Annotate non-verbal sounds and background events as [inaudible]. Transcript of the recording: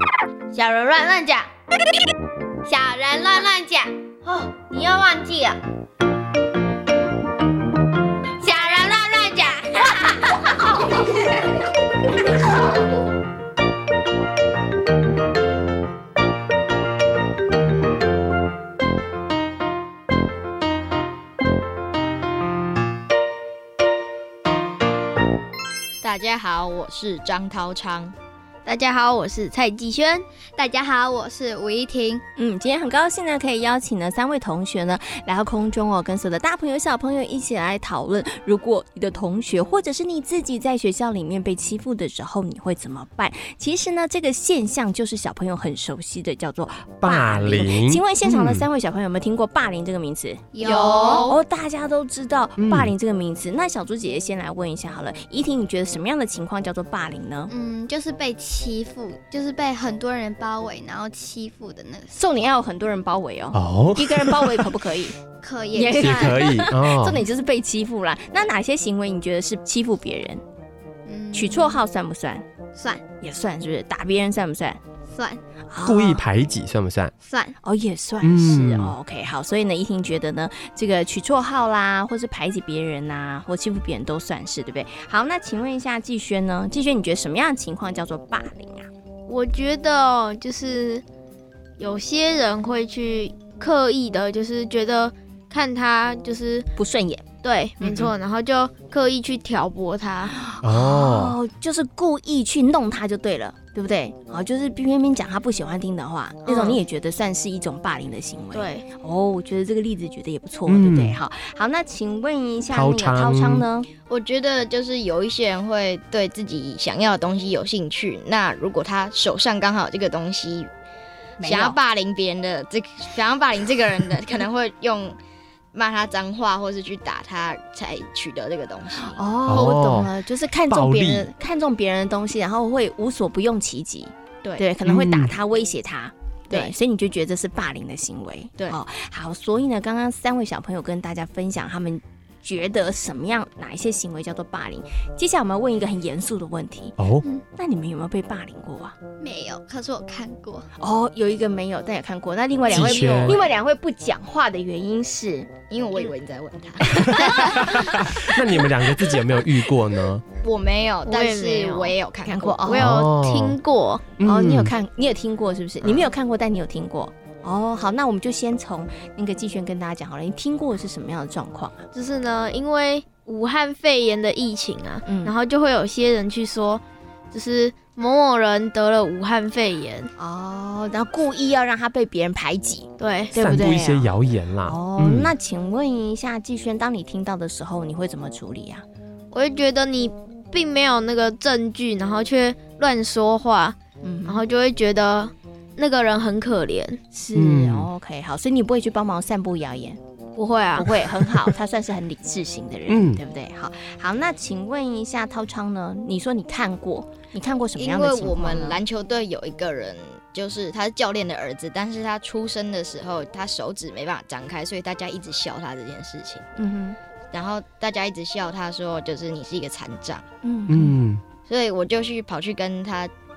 小人乱乱讲，小人乱乱讲。哦，你又忘记了。小人乱乱讲，大家好，我是张涛昌。大家好，我是蔡继轩。大家好，我是吴依婷。嗯，今天很高兴呢，可以邀请呢三位同学呢来到空中哦，跟所有的大朋友小朋友一起来讨论，如果你的同学或者是你自己在学校里面被欺负的时候，你会怎么办？其实呢，这个现象就是小朋友很熟悉的，叫做霸凌。请问现场的三位小朋友有没有听过霸凌这个名词？有哦，大家都知道霸凌这个名词。那小猪姐姐先来问一下好了，怡婷，你觉得什么样的情况叫做霸凌呢？嗯，就是被欺负，就是被很多人包围，然后欺负的那个，重点要有很多人包围哦。哦，一个人包围可不可以？可也以也可以哦。重点就是被欺负啦。那哪些行为你觉得是欺负别人？嗯取绰号算不算？算也算，是不是？打别人算不算？算故意哦排挤算不算？算，哦，也算嗯是、哦。OK，好，所以呢，依婷觉得呢，这个取绰号啦，或是排挤别人呐、或欺负别人都算是，对不对？好，那请问一下季轩呢？季轩，你觉得什么样的情况叫做霸凌啊？我觉得哦就是有些人会去刻意的，就是觉得看他就是不顺眼对，没错，嗯然后就刻意去挑拨他。哦，就是故意去弄他就对了。对不对？哦，就是偏偏讲他不喜欢听的话，那种嗯你也觉得算是一种霸凌的行为。对，哦，我觉得这个例子举得也不错，嗯对不对？好，好，那请问一下那掏个枪涛昌呢？我觉得就是有一些人会对自己想要的东西有兴趣，那如果他手上刚好有这个东西，没有想要霸凌别人的这个，想要霸凌这个人的，可能会用骂他脏话，或是去打他，才取得这个东西。哦，我懂了，就是看中暴别力人看中别人的东西，然后会无所不用其极，对对，可能会打嗯他、威胁他。对，对所以你就觉得这是霸凌的行为。对哦，好，所以呢，刚刚三位小朋友跟大家分享他们觉得什么样哪一些行为叫做霸凌。接下来我们要问一个很严肃的问题，哦，那你们有没有被霸凌过啊？没有，可是我看过，哦，有一个没有，但也看过。那另外两位季轩，另外两位不讲话的原因是，因嗯为我以为你在问他，那你们两个自己有没有遇过呢？我没有，也但没是有我也有看看过过。哦我有听过，哦，你有嗯？看，你有听过是不是？你没有看过，但你有听过。哦，好，那我们就先从那个季轩跟大家讲好了，你听过的是什么样的状况啊？就是呢，因为武汉肺炎的疫情啊，嗯然后就会有些人去说，就是某某人得了武汉肺炎，哦，然后故意要让他被别人排挤，对，对不散对、布一些谣言啦。哦，嗯那请问一下季轩，当你听到的时候，你会怎么处理啊？我就觉得你并没有那个证据，然后却乱说话，嗯然后就会觉得那个人很可怜。是、哦嗯 OK，好，所以你不会去帮忙散布谣言，不会啊 [laughs] 不，会，很好，他算是很理智型的人，嗯对不对？好，好，那请问一下涛昌呢？你说你看过，你看过什么因样为的情我况呢？们篮球队有一个人，就是他是教练的儿子，但是他出生的时候他手指没办法张开，所以大家一直笑他这件事情。嗯然后大家一直笑他说，就是你是一个残障，哼，嗯嗯嗯，所以我就去跑去跟他